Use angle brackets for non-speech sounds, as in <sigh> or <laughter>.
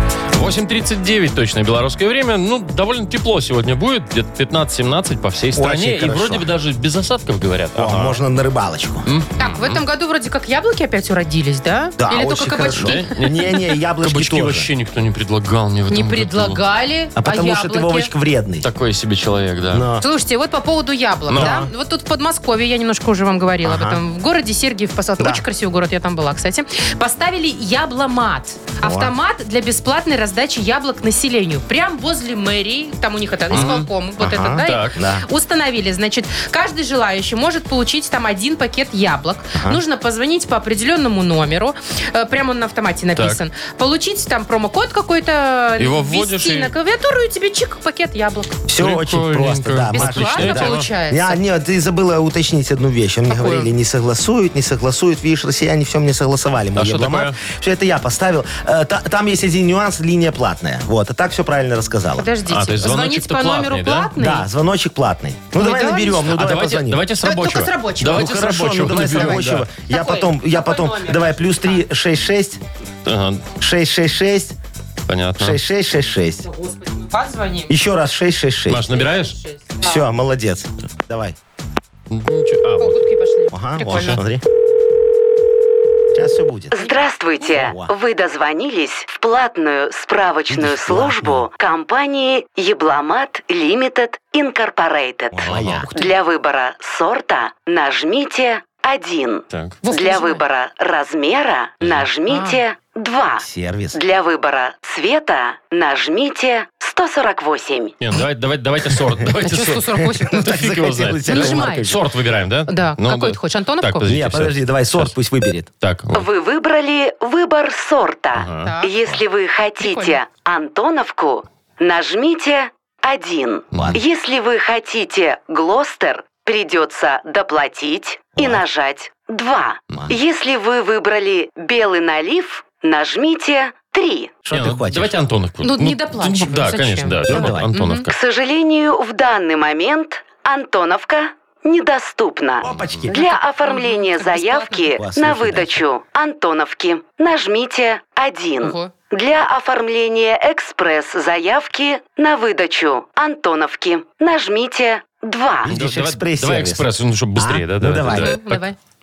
8.39 точно белорусское время. Ну, довольно тепло сегодня будет, где-то 15-17 по всей стране. и хорошо. вроде бы даже без осадков говорят. О, Ага. можно на рыбалочку. Так, в этом году вроде как яблоки опять уродились, да? Да, Или очень только кабачки? хорошо. Не-не, яблочки Кабачки тоже. вообще никто не предлагал мне в этом Не году. предлагали, А потому что ты, яблоки? Вовочка, вредный. Такой себе человек, да. Но. Слушайте, вот по поводу яблок, Ну. да? Вот тут в Подмосковье, я немножко уже вам говорила об Ага. этом, в городе Сергиев Посад, Да. очень красивый город, я там была, кстати, поставили ябломат. Автомат для бесплатной раздачи яблок населению. Прям возле мэрии, там у них это, исполком, вот Ага. этот, да? и- Так. Да. Установили, значит, каждый желающий может получить там один пакет яблок. Нужно позвонить по определенному номеру, Э, прямо он на автомате написан, получить там промокод какой-то, Его ввести вводишь и- на клавиатуру, и тебе чик, пакет яблок. Все очень Прикольненько. просто, да, Маша. Отличная Бесплатно тема. получается. Я, нет, ты забыла уточнить одну вещь. Мне Какую? говорили, не согласуют, не согласуют. Видишь, россияне все мне согласовали. мой А что дипломат. такое? Все это я поставил. Э, та- Там есть один нюанс, линия платная. Вот, а так все правильно рассказала. Подождите, А, то есть звонить звоночек-то по платный, номеру да? платный? Да, звоночек платный. Ну, Ну, давай давай. наберем, ну, А давай давайте, позвоним. давайте с Да, только рабочего. с рабочего. Ну, Давайте с хорошо, рабочего. ну, давай с наберем, да. рабочего. Я Какой? потом, я Какой потом, номер? А. давай, плюс 3, 6, 6, Ага, 6, 6, 6, понятно. 6, 6, 6, 6. Господи, ну как звоним? Еще раз 6, 6, 6. Маш, набираешь? Все, молодец. Давай. Ничего. А, О, вот. гудки пошли. Ага, вот, Прикольно. смотри. Сейчас все будет. Здравствуйте! Во. Вы дозвонились в платную справочную службу компании Ебломат Limited Incorporated. Моя. Для выбора сорта нажмите 1. Так. Вот Для нажимай. выбора размера А, нажмите 2. Сервис. Для выбора цвета нажмите 148. Не, ну, давай- давай- давайте <laughs> сорт. А Давайте что сорт. 148 <laughs> Ну, да фиг его захотелось, знает. Яков Давай. Маркович. Сорт выбираем, да? Да, Ну, какой ты хочешь, Так, Антоновку? подождите. Не, всё. подожди, давай сорт пусть выберет. Так, вот. Вы выбрали выбор сорта. Ага. Так. Если вы хотите Прикольно. Антоновку, нажмите 1. Ладно. Если вы хотите Глостер, придется доплатить и Ладно. нажать 2. Ладно. Если вы выбрали белый налив, нажмите 3. Что Не, ты ну, хочешь? Давайте Антоновку. Ну, не доплачивай, Да, зачем? конечно, да. Ну, Ан- давай. К Антоновка. сожалению, в данный момент Антоновка недоступна. Опачки. Для оформления Как бесплатно. заявки Класс, на слушай, выдачу Антоновки нажмите 1. Ого. Для оформления экспресс-заявки на выдачу Антоновки нажмите 2. Видишь, Ну, Давай- экспресс-сервис. Давай экспресс, ну, чтобы быстрее, А? да? Ну, давай. да, Ну, да. давай.